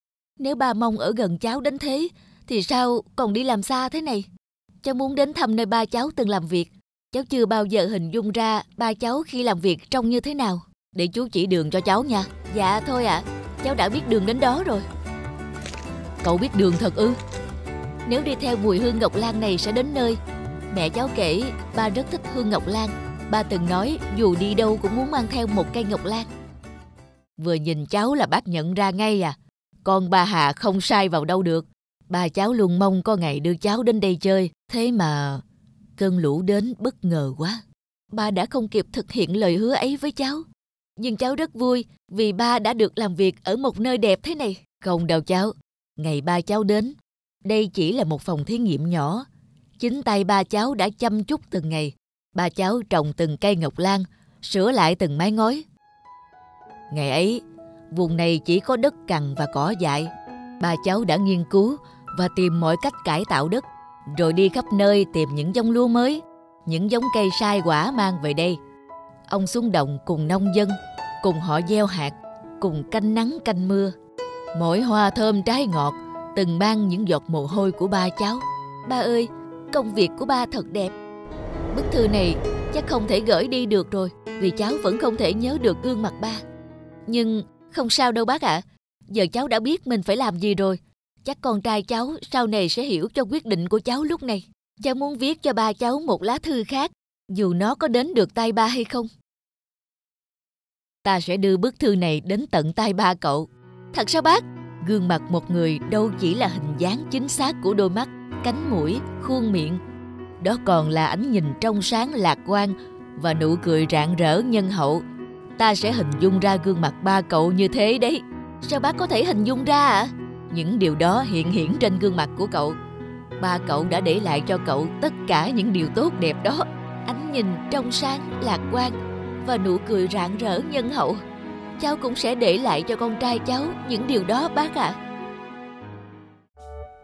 Nếu ba mong ở gần cháu đến thế, thì sao còn đi làm xa thế này? Cháu muốn đến thăm nơi ba cháu từng làm việc. Cháu chưa bao giờ hình dung ra ba cháu khi làm việc trông như thế nào. Để chú chỉ đường cho cháu nha. Dạ thôi ạ, à, cháu đã biết đường đến đó rồi. Cậu biết đường thật ư? Nếu đi theo mùi hương ngọc lan này sẽ đến nơi. Mẹ cháu kể ba rất thích hương ngọc lan. Ba từng nói dù đi đâu cũng muốn mang theo một cây ngọc lan. Vừa nhìn cháu là bác nhận ra ngay à. Con bà Hà không sai vào đâu được. Ba cháu luôn mong có ngày đưa cháu đến đây chơi. Thế mà cơn lũ đến bất ngờ quá. Ba đã không kịp thực hiện lời hứa ấy với cháu. Nhưng cháu rất vui vì ba đã được làm việc ở một nơi đẹp thế này. Không đâu cháu, ngày ba cháu đến, đây chỉ là một phòng thí nghiệm nhỏ. Chính tay ba cháu đã chăm chút từng ngày. Ba cháu trồng từng cây ngọc lan, sửa lại từng mái ngói. Ngày ấy, vùng này chỉ có đất cằn và cỏ dại. Ba cháu đã nghiên cứu và tìm mọi cách cải tạo đất, rồi đi khắp nơi tìm những giống lúa mới, những giống cây sai quả mang về đây. Ông xuống đồng cùng nông dân, cùng họ gieo hạt, cùng canh nắng canh mưa. Mỗi hoa thơm trái ngọt, từng mang những giọt mồ hôi của ba cháu. Ba ơi, công việc của ba thật đẹp. Bức thư này chắc không thể gửi đi được rồi, vì cháu vẫn không thể nhớ được gương mặt ba. Nhưng không sao đâu bác ạ, à. giờ cháu đã biết mình phải làm gì rồi. Chắc con trai cháu sau này sẽ hiểu cho quyết định của cháu lúc này. Cháu muốn viết cho ba cháu một lá thư khác, dù nó có đến được tay ba hay không. Ta sẽ đưa bức thư này đến tận tay ba cậu. Thật sao bác? Gương mặt một người đâu chỉ là hình dáng chính xác của đôi mắt, cánh mũi, khuôn miệng. Đó còn là ánh nhìn trong sáng lạc quan và nụ cười rạng rỡ nhân hậu. Ta sẽ hình dung ra gương mặt ba cậu như thế đấy. Sao bác có thể hình dung ra ạ? À? Những điều đó hiện hiển trên gương mặt của cậu. Ba cậu đã để lại cho cậu tất cả những điều tốt đẹp đó. Ánh nhìn trong sáng, lạc quan và nụ cười rạng rỡ nhân hậu. Cháu cũng sẽ để lại cho con trai cháu những điều đó bác ạ. À.